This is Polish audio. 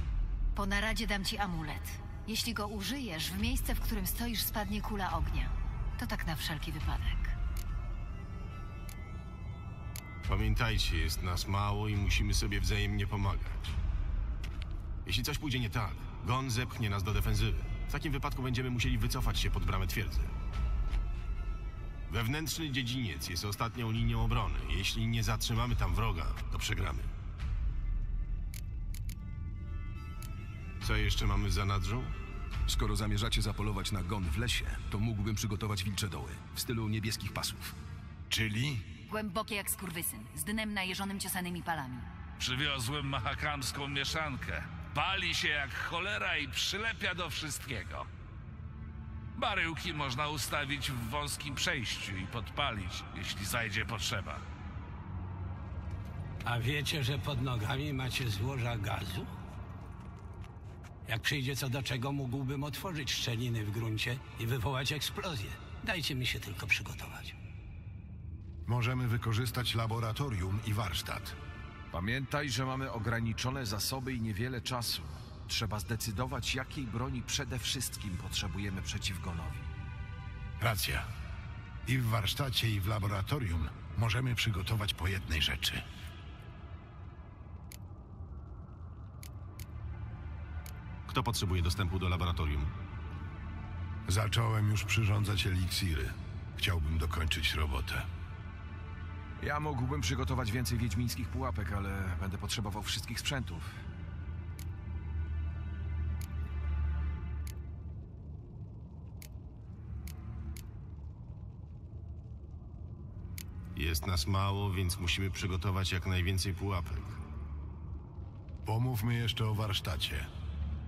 Po naradzie dam ci amulet. Jeśli go użyjesz, w miejsce, w którym stoisz, spadnie kula ognia. To tak na wszelki wypadek. Pamiętajcie, jest nas mało i musimy sobie wzajemnie pomagać. Jeśli coś pójdzie nie tak, gon zepchnie nas do defensywy. W takim wypadku będziemy musieli wycofać się pod bramę twierdzy. Wewnętrzny dziedziniec jest ostatnią linią obrony. Jeśli nie zatrzymamy tam wroga, to przegramy. Co jeszcze mamy za nadrzą? Skoro zamierzacie zapolować na gon w lesie, to mógłbym przygotować wilcze doły w stylu niebieskich pasów. Czyli Głębokie jak skurwysyn, z dnem najeżonym ciosanymi palami. Przywiozłem mahakamską mieszankę. Pali się jak cholera i przylepia do wszystkiego. Baryłki można ustawić w wąskim przejściu i podpalić, jeśli zajdzie potrzeba. A wiecie, że pod nogami macie złoża gazu? Jak przyjdzie co do czego, mógłbym otworzyć szczeliny w gruncie i wywołać eksplozję. Dajcie mi się tylko przygotować. możemy wykorzystać laboratorium i warsztat. Pamiętaj, że mamy ograniczone zasoby i niewiele czasu. Trzeba zdecydować, jakiej broni przede wszystkim potrzebujemy przeciw Gonowi. Racja. I w warsztacie, i w laboratorium możemy przygotować po jednej rzeczy. Kto potrzebuje dostępu do laboratorium? Zacząłem już przyrządzać eliksiry. Chciałbym dokończyć robotę. Ja mógłbym przygotować więcej wiedźmińskich pułapek, ale będę potrzebował wszystkich sprzętów. Jest nas mało, więc musimy przygotować jak najwięcej pułapek. Pomówmy jeszcze o warsztacie.